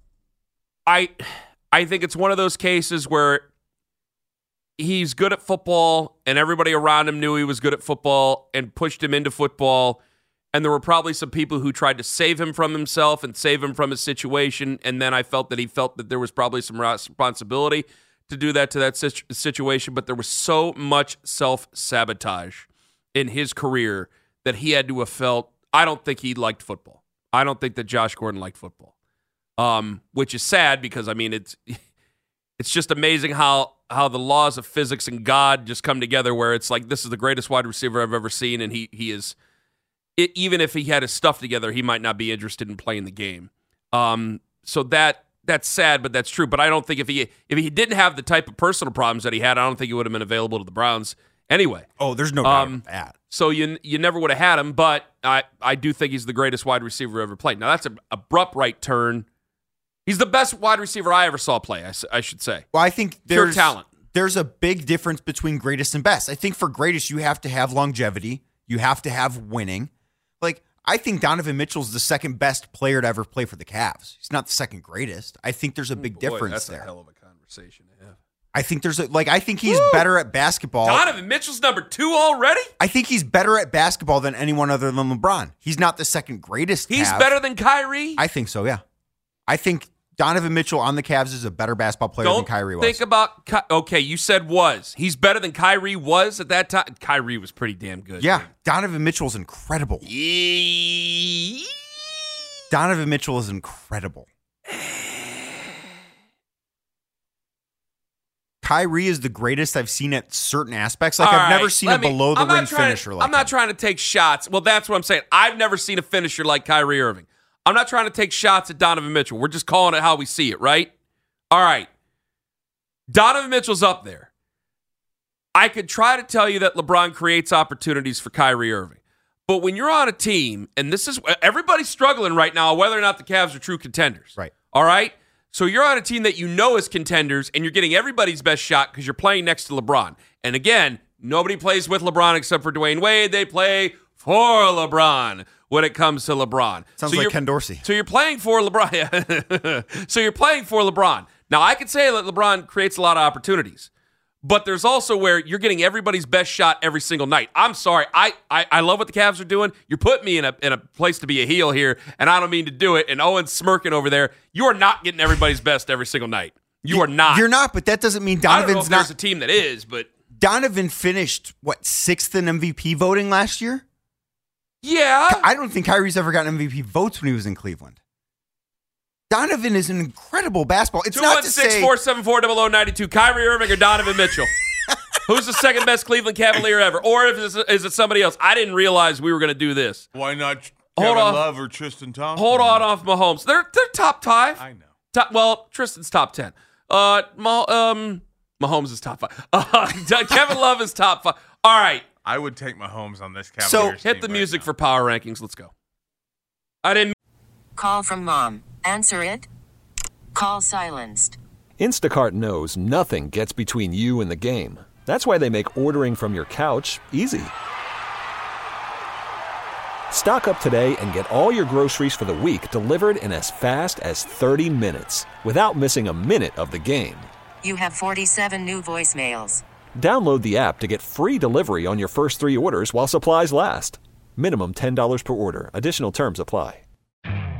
I I think it's one of those cases where he's good at football, and everybody around him knew he was good at football and pushed him into football. And there were probably some people who tried to save him from himself and save him from his situation. And then I felt that he felt that there was probably some responsibility to do that to that situation. But there was so much self sabotage in his career that he had to have felt. I don't think he liked football. I don't think that Josh Gordon liked football, um, which is sad because I mean it's it's just amazing how how the laws of physics and God just come together. Where it's like this is the greatest wide receiver I've ever seen, and he he is it, even if he had his stuff together, he might not be interested in playing the game. Um, so that that's sad, but that's true. But I don't think if he if he didn't have the type of personal problems that he had, I don't think he would have been available to the Browns anyway. Oh, there's no doubt Um, that. So you you never would have had him, but I I do think he's the greatest wide receiver ever played. Now that's an abrupt right turn. He's the best wide receiver I ever saw play. I should say. Well, I think Pure there's talent. There's a big difference between greatest and best. I think for greatest, you have to have longevity. You have to have winning. Like I think Donovan Mitchell's the second best player to ever play for the Cavs. He's not the second greatest. I think there's a big difference there. That's a hell of a conversation to have. I think there's a like I think he's better at basketball. Donovan Mitchell's number two already. I think he's better at basketball than anyone other than LeBron. He's not the second greatest. He's Cav. better than Kyrie. I think so. Yeah, I think Donovan Mitchell on the Cavs is a better basketball player Don't than Kyrie was. think about. Ky- Okay, you said was. He's better than Kyrie was at that time. Kyrie was pretty damn good. yeah, Donovan Mitchell's incredible. Yee- Donovan Mitchell is incredible. Kyrie is the greatest I've seen at certain aspects. Like All I've never seen a me- below the I'm ring trying to- finisher. like I'm not trying to take shots. Well, that's what I'm saying. I've never seen a finisher like Kyrie Irving. I'm not trying to take shots at Donovan Mitchell. We're just calling it how we see it, right? All right. Donovan Mitchell's up there. I could try to tell you that LeBron creates opportunities for Kyrie Irving. But when you're on a team, and this is everybody's struggling right now, whether or not the Cavs are true contenders. Right. All right. So you're on a team that you know is contenders, and you're getting everybody's best shot because you're playing next to LeBron. And again, nobody plays with LeBron except for Dwyane Wade. They play for LeBron when it comes to LeBron. Sounds So like Ken Dorsey. So you're playing for LeBron. so you're playing for LeBron. Now I could say that LeBron creates a lot of opportunities. But there's also where you're getting everybody's best shot every single night. I'm sorry. I, I, I love what the Cavs are doing. You're putting me in a, in a place to be a heel here, and I don't mean to do it. And Owen's smirking over there. You are not getting everybody's best every single night. You are not. You're not, but that doesn't mean I don't know Donovan's not. a team that is, but Donovan finished what sixth in MVP voting last year. Yeah. I don't think Kyrie's ever gotten MVP votes when he was in Cleveland. Donovan is an incredible basketball. It's not to 216 say 474 0092. Kyrie Irving or Donovan Mitchell? Who's the second best Cleveland Cavalier ever? Or if it's, is it somebody else? I didn't realize we were going to do this. Why not Hold Kevin on. Love or Tristan Thompson? Hold on off Mahomes. They're they're top five. I know. Top, well, Tristan's top ten. Uh, Mah- um, Mahomes is top five. Uh, Kevin Love is top five. All right, I would take Mahomes on this So, hit team the right music now. for power rankings. Let's go. I didn't. Call from mom. Answer it. Call silenced. Instacart knows nothing gets between you and the game. That's why they make ordering from your couch easy. Stock up today and get all your groceries for the week delivered in as fast as 30 minutes without missing a minute of the game. You have 47 new voicemails. Download the app to get free delivery on your first three orders while supplies last. Minimum $10 per order. Additional terms apply.